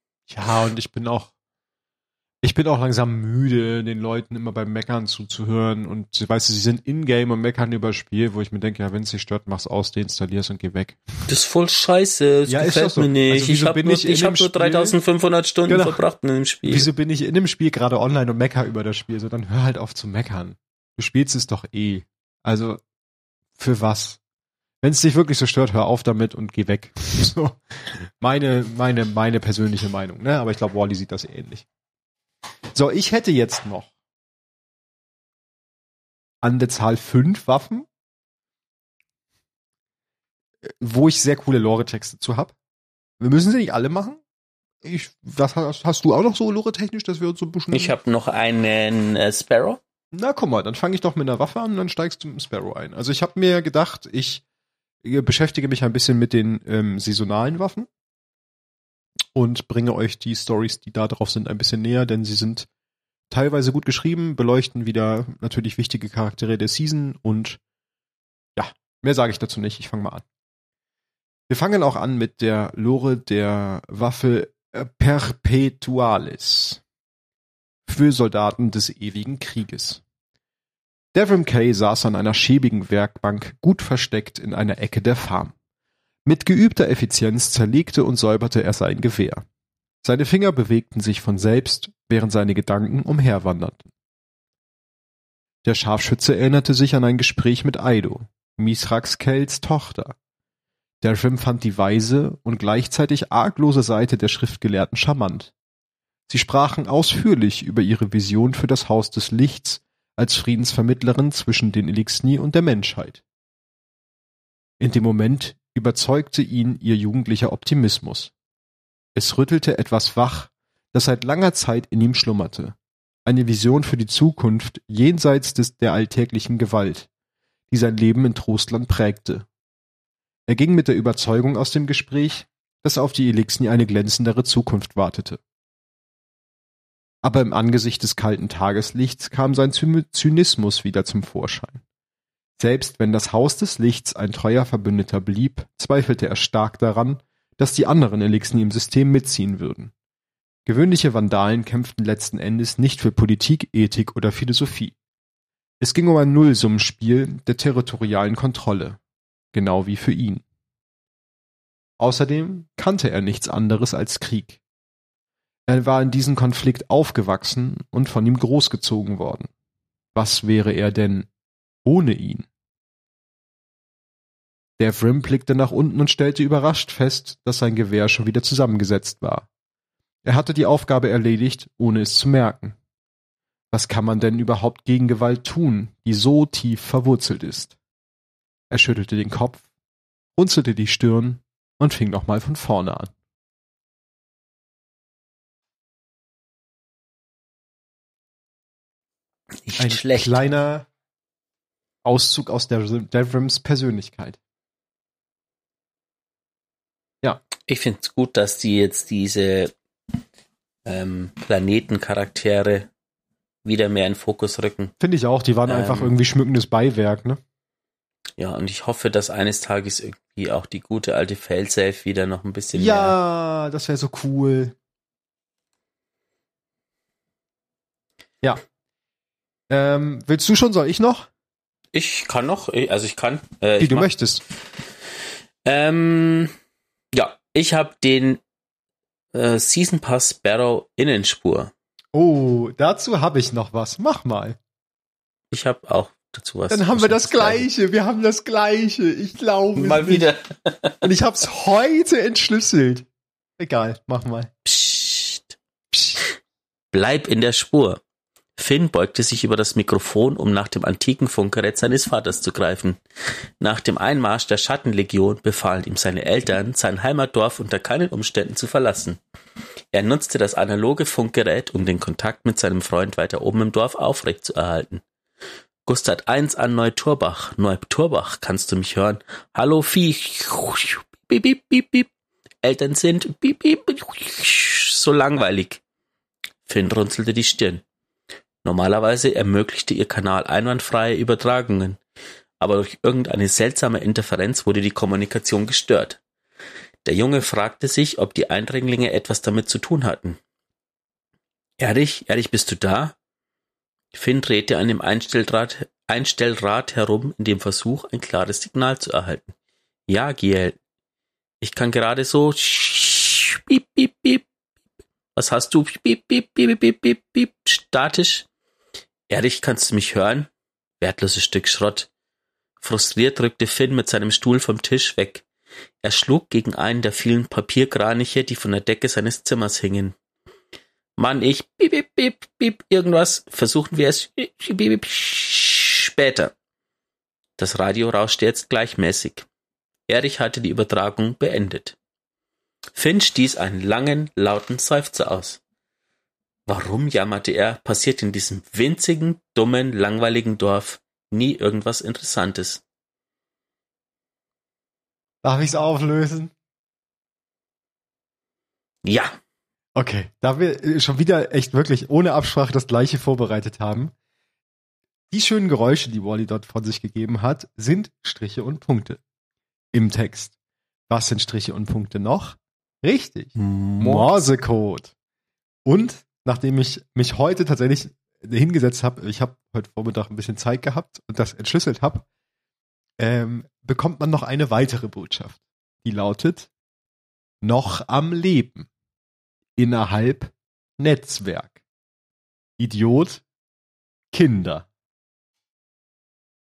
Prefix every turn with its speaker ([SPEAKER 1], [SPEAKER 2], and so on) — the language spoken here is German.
[SPEAKER 1] Ja, und ich bin auch ich bin auch langsam müde, den Leuten immer beim Meckern zuzuhören und weißt du, sie sind in-game und meckern über das Spiel, wo ich mir denke, ja, wenn es dich stört, mach's aus, deinstallier's und geh weg.
[SPEAKER 2] Das ist voll scheiße, das
[SPEAKER 1] Ja, ist
[SPEAKER 2] gefällt
[SPEAKER 1] doch so.
[SPEAKER 2] mir nicht.
[SPEAKER 1] Also
[SPEAKER 2] ich habe nur,
[SPEAKER 1] ich
[SPEAKER 2] hab nur
[SPEAKER 1] Spiel-
[SPEAKER 2] 3500 Stunden
[SPEAKER 1] Genau.
[SPEAKER 2] verbracht in dem Spiel.
[SPEAKER 1] Wieso bin ich in dem Spiel gerade online und mecker über das Spiel? So, dann hör halt auf zu meckern. Du spielst es doch eh. Also, für was? Wenn es dich wirklich so stört, hör auf damit und geh weg. So, meine, meine, meine persönliche Meinung, ne? Aber ich glaube, Wally sieht das ähnlich. So, ich hätte jetzt noch an der Zahl fünf Waffen, äh, wo ich sehr coole Lore-Texte zu hab. Wir müssen sie nicht alle machen. Ich, was hast, hast du auch noch so lore-technisch, dass wir uns so ein bisschen.
[SPEAKER 2] ich habe noch einen äh, Sparrow.
[SPEAKER 1] Na, guck mal, dann fange ich doch mit einer Waffe an und dann steigst du mit dem Sparrow ein. Also ich habe mir gedacht, ich beschäftige mich ein bisschen mit den ähm, saisonalen Waffen und bringe euch die Stories, die da drauf sind, ein bisschen näher, denn sie sind teilweise gut geschrieben, beleuchten wieder natürlich wichtige Charaktere der Season und ja, mehr sage ich dazu nicht. Ich fange mal an. Wir fangen auch an mit der Lore der Waffe äh, Perpetualis für Soldaten des ewigen Krieges. Devrim Kay saß an einer schäbigen Werkbank, gut versteckt in einer Ecke der Farm. Mit geübter Effizienz zerlegte und säuberte er sein Gewehr. Seine Finger bewegten sich von selbst, während seine Gedanken umherwanderten. Der Scharfschütze erinnerte sich an ein Gespräch mit Aido, Misrax Kells Tochter. Devrim fand die weise und gleichzeitig arglose Seite der Schriftgelehrten charmant. Sie sprachen ausführlich über ihre Vision für das Haus des Lichts als Friedensvermittlerin zwischen den Elixni und der Menschheit. In dem Moment überzeugte ihn ihr jugendlicher Optimismus. Es rüttelte etwas wach, das seit langer Zeit in ihm schlummerte. Eine Vision für die Zukunft jenseits des, der alltäglichen Gewalt, die sein Leben in Trostland prägte. Er ging mit der Überzeugung aus dem Gespräch, dass auf die Elixni eine glänzendere Zukunft wartete. Aber im Angesicht des kalten Tageslichts kam sein Zy- Zynismus wieder zum Vorschein. Selbst wenn das Haus des Lichts ein treuer Verbündeter blieb, zweifelte er stark daran, dass die anderen Elixni im System mitziehen würden. Gewöhnliche Vandalen kämpften letzten Endes nicht für Politik, Ethik oder Philosophie. Es ging um ein Nullsummenspiel der territorialen Kontrolle, genau wie für ihn. Außerdem kannte er nichts anderes als Krieg. Er war in diesem Konflikt aufgewachsen und von ihm großgezogen worden. Was wäre er denn ohne ihn? Der Vrim blickte nach unten und stellte überrascht fest, dass sein Gewehr schon wieder zusammengesetzt war. Er hatte die Aufgabe erledigt, ohne es zu merken. Was kann man denn überhaupt gegen Gewalt tun, die so tief verwurzelt ist? Er schüttelte den Kopf, runzelte die Stirn und fing nochmal von vorne an.
[SPEAKER 2] Nicht
[SPEAKER 1] Ein
[SPEAKER 2] schlecht.
[SPEAKER 1] kleiner Auszug aus der Devrims Persönlichkeit.
[SPEAKER 2] Ich finde es gut, dass die jetzt diese ähm, Planetencharaktere wieder mehr in Fokus rücken.
[SPEAKER 1] Finde ich auch, die waren
[SPEAKER 2] Ähm.
[SPEAKER 1] einfach irgendwie schmückendes Beiwerk, ne?
[SPEAKER 2] Ja, und ich hoffe, dass eines Tages irgendwie auch die gute alte Failsafe wieder noch ein bisschen mehr.
[SPEAKER 1] Ja, das wäre so cool. Ja. Ähm, willst du schon, soll ich noch?
[SPEAKER 2] Ich kann noch, ich- also ich kann. Äh,
[SPEAKER 1] Wie
[SPEAKER 2] ich
[SPEAKER 1] du
[SPEAKER 2] mach-
[SPEAKER 1] möchtest.
[SPEAKER 2] Ähm, ja, ich habe den äh, Season Pass Sparrow Innenspur.
[SPEAKER 1] Oh, dazu habe ich noch was. Mach mal.
[SPEAKER 2] Ich habe auch dazu was.
[SPEAKER 1] Dann haben wir das
[SPEAKER 2] Gleiche.
[SPEAKER 1] Gleiche. Wir haben das Gleiche. Ich glaube. es
[SPEAKER 2] Mal
[SPEAKER 1] nicht.
[SPEAKER 2] wieder.
[SPEAKER 1] Und ich hab's heute entschlüsselt. Egal, mach mal.
[SPEAKER 2] Psst. Psst. Bleib in der Spur. Finn beugte sich über das Mikrofon, um nach dem antiken Funkgerät seines Vaters zu greifen. Nach dem Einmarsch der Schattenlegion befahlen ihm seine Eltern, sein Heimatdorf unter keinen Umständen zu verlassen. Er nutzte das analoge Funkgerät, um den Kontakt mit seinem Freund weiter oben im Dorf aufrechtzuerhalten. Gustav 1 an Neuturbach. Neuturbach, kannst du mich hören? Hallo Vieh. Piep, piep, piep, piep. Eltern sind piep, piep, so langweilig. Finn runzelte die Stirn. Normalerweise ermöglichte ihr Kanal einwandfreie Übertragungen, aber durch irgendeine seltsame Interferenz wurde die Kommunikation gestört. Der Junge fragte sich, ob die Eindringlinge etwas damit zu tun hatten. Erich, Erich, bist du da? Finn drehte an dem Einstellrad, Einstellrad herum in dem Versuch, ein klares Signal zu erhalten. Ja, Giel. Ich kann gerade so. Was hast du? Statisch. Erich, kannst du mich hören? Wertloses Stück Schrott. Frustriert rückte Finn mit seinem Stuhl vom Tisch weg. Er schlug gegen einen der vielen Papierkraniche, die von der Decke seines Zimmers hingen. Mann, ich piep, piep, piep, piep, irgendwas. Versuchen wir es piep, piep, später. Das Radio rauschte jetzt gleichmäßig. Erich hatte die Übertragung beendet. Finn stieß einen langen, lauten Seufzer aus. Warum, jammerte er, passiert in diesem winzigen, dummen, langweiligen Dorf nie irgendwas Interessantes?
[SPEAKER 1] Darf ich's auflösen?
[SPEAKER 2] Ja.
[SPEAKER 1] Okay, da wir äh, schon wieder echt wirklich ohne Absprache das gleiche vorbereitet haben. Die schönen Geräusche, die Wally dort von sich gegeben hat, sind Striche und Punkte im Text. Was sind Striche und Punkte noch? Richtig. Morsecode. Und nachdem ich mich heute tatsächlich hingesetzt habe, ich habe heute Vormittag ein bisschen Zeit gehabt und das entschlüsselt habe, ähm, bekommt man noch eine weitere Botschaft. Die lautet noch am Leben. Innerhalb Netzwerk. Idiot. Kinder.